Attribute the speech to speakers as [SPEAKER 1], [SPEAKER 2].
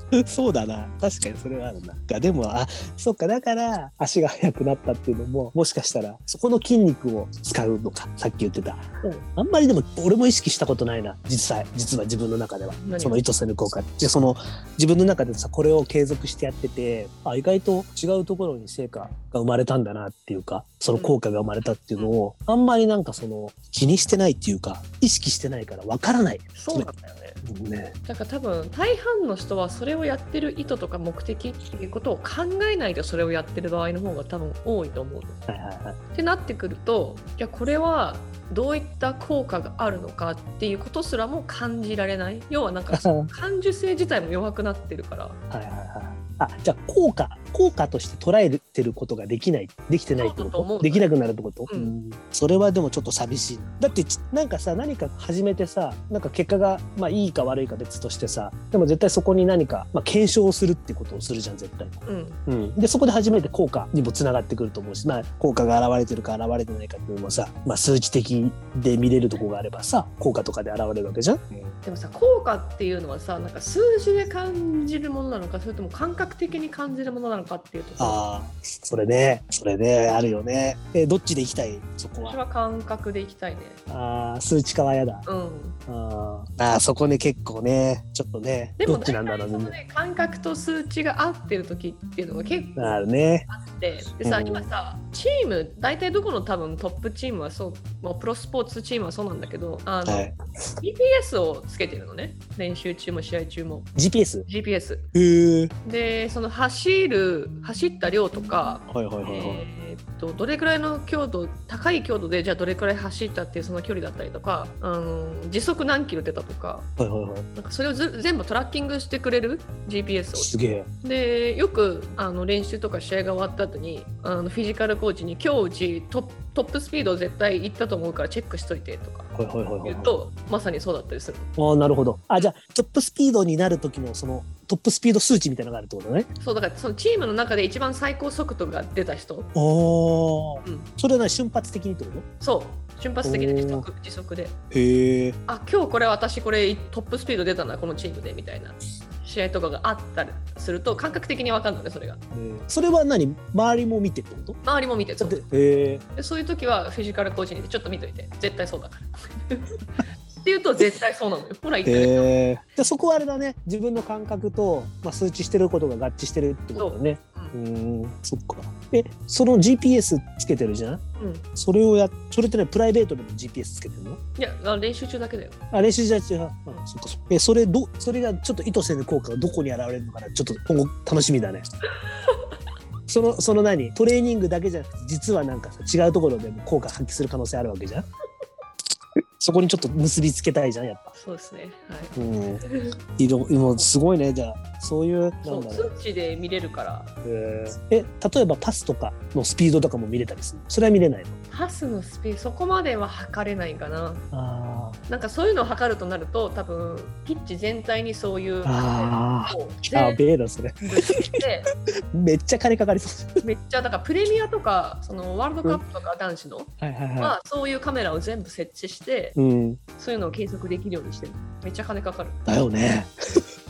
[SPEAKER 1] そうだな。確かにそれはあるな。がでも、あ、そっか。だから、足が速くなったっていうのも、もしかしたら、そこの筋肉を使うのか。さっき言ってた。
[SPEAKER 2] うん
[SPEAKER 1] あんまりでも、俺も意識したことないな。実際、実は自分の中では。
[SPEAKER 2] 何
[SPEAKER 1] その意図する効果。じゃあその、自分の中でさ、これを継続してやってて、あ、意外と違うところに成果が生まれたんだなっていうか、その効果が生まれたっていうのを、あんまりなんかその、気にしてないっていうか、意識してないからわからない。
[SPEAKER 2] そうなんだよね
[SPEAKER 1] ね。
[SPEAKER 2] だから多分大半の人はそれをやってる意図とか目的っていうことを考えないでそれをやってる場合の方が多分多いと思う
[SPEAKER 1] は
[SPEAKER 2] の。
[SPEAKER 1] いはいはい。
[SPEAKER 2] ってなってくるといやこれはどういった効果があるのかっていうことすらも感じられない要はなんか感受性自体も弱くなってるから
[SPEAKER 1] はいはいはい。あ、じゃあ効果、効果として捉えてることができない、できてないって
[SPEAKER 2] そうだ
[SPEAKER 1] こと
[SPEAKER 2] 思う
[SPEAKER 1] と、できなくなるってこと、
[SPEAKER 2] うん
[SPEAKER 1] それはでもちょっと寂しい。だってち、なんかさ、何か始めてさ、なんか結果が、まあいいか悪いか別としてさ、でも絶対そこに何か、まあ検証をするってことをするじゃん、絶対。
[SPEAKER 2] うん
[SPEAKER 1] うん。で、そこで初めて効果にもつながってくると思うし、まあ効果が現れてるか現れてないかっていうのもさ、まあ数値的で見れるとこがあればさ、効果とかで現れるわけじゃん。
[SPEAKER 2] でもさ効果っていうのはさなんか数字で感じるものなのかそれとも感覚的に感じるものなのかっていうとこ
[SPEAKER 1] ああ、それね、それね、あるよね。え、どっちで行きたいそこは
[SPEAKER 2] 私。は感覚でいきたいね
[SPEAKER 1] あー数値化は嫌だ。
[SPEAKER 2] うん
[SPEAKER 1] あーあー、そこね、結構ね、ちょっとね、
[SPEAKER 2] で
[SPEAKER 1] ど
[SPEAKER 2] も
[SPEAKER 1] っちなんだろう
[SPEAKER 2] 大体その
[SPEAKER 1] ね。
[SPEAKER 2] ね感覚と数値が合ってる時っていうのが結構
[SPEAKER 1] あるね。
[SPEAKER 2] ででさ、
[SPEAKER 1] うん
[SPEAKER 2] 今さチーム大体どこの多分トップチームはそう、まあ、プロスポーツチームはそうなんだけどあの、
[SPEAKER 1] はい
[SPEAKER 2] GPS をつけてるのね練習中も試合中も
[SPEAKER 1] GPS。
[SPEAKER 2] GPS
[SPEAKER 1] へえ。
[SPEAKER 2] でその走る走った量とか、
[SPEAKER 1] はいはいはいはい。
[SPEAKER 2] えーっとどれくらいの強度高い強度でじゃあどれくらい走ったっていうその距離だったりとかあの時速何キロ出たとか
[SPEAKER 1] はいはいはい。
[SPEAKER 2] なんかそれをず全部トラッキングしてくれる GPS を
[SPEAKER 1] すげえ。
[SPEAKER 2] でよくあの練習とか試合が終わった後にあのフィジカルコーチに今日うちトップトップスピード絶対行ったと思うからチェックしといてとか
[SPEAKER 1] はいはいはいはい
[SPEAKER 2] 言う。とまさにそうだったりする
[SPEAKER 1] ああ、なるほど。あ、じゃあ、トップスピードになる時の、その、トップスピード数値みたいなのがあるってことね。
[SPEAKER 2] そうだからそのチームの中で一番最高速度が出た人、
[SPEAKER 1] ああ。
[SPEAKER 2] うん、
[SPEAKER 1] それは何瞬発的にってこと
[SPEAKER 2] そう瞬発的な時速時速で
[SPEAKER 1] へえ。
[SPEAKER 2] あ今日これ私これトップスピード出たなこのチームでみたいな試合とかがあったりすると感覚的に分かるのねそれが
[SPEAKER 1] それは何周りも見てってこと
[SPEAKER 2] 周りも見てそう
[SPEAKER 1] へえ。
[SPEAKER 2] でそういう時はフィジカルコーチにちょっと見といて絶対そうだからっていうと絶対そうなのよほら言ったでしょ
[SPEAKER 1] へ え。じゃあそこはあれだね。自分の感覚と、まあ、数値してることが合致してるってことだね。う
[SPEAKER 2] う
[SPEAKER 1] ーん、そっか。え、その GPS つけてるじゃん
[SPEAKER 2] うん、い
[SPEAKER 1] それをや、それってね、プライベートでも GPS つけてるの
[SPEAKER 2] やあ練習中だけだよ
[SPEAKER 1] あ、練習じゃ違う。あそっかそっか。え、それど、 それがちょっと意図せぬ効果がどこに現れるのかなちょっと今後楽しみだね。そのその何トレーニングだけじゃなくて実はなんかさ違うところでも効果発揮する可能性あるわけじ ゃんそこにちょっと結びつけたいじゃんやっぱ
[SPEAKER 2] そうですね。はい。
[SPEAKER 1] うん いろもうすごいねじゃあそういうなんだ
[SPEAKER 2] そ
[SPEAKER 1] ろ
[SPEAKER 2] う
[SPEAKER 1] う
[SPEAKER 2] 通知で見れるから
[SPEAKER 1] えーえ例えばパスとかのスピードとかも見れたりするそれは見れないの
[SPEAKER 2] パスのスピードそこまでは測れないかな
[SPEAKER 1] あ
[SPEAKER 2] なんかそういうのを測るとなると多分ピッチ全体にそういう
[SPEAKER 1] あ
[SPEAKER 2] こう
[SPEAKER 1] ーや
[SPEAKER 2] 全
[SPEAKER 1] べえなそれ
[SPEAKER 2] 部で
[SPEAKER 1] めっちゃ金かかりそう
[SPEAKER 2] めっちゃだからプレミアとかそのワールドカップとか男子の
[SPEAKER 1] はいはいはい、
[SPEAKER 2] はそういうカメラを全部設置して
[SPEAKER 1] うん
[SPEAKER 2] そういうのを計測できるようにしてるめっちゃ金かかる
[SPEAKER 1] だよ ね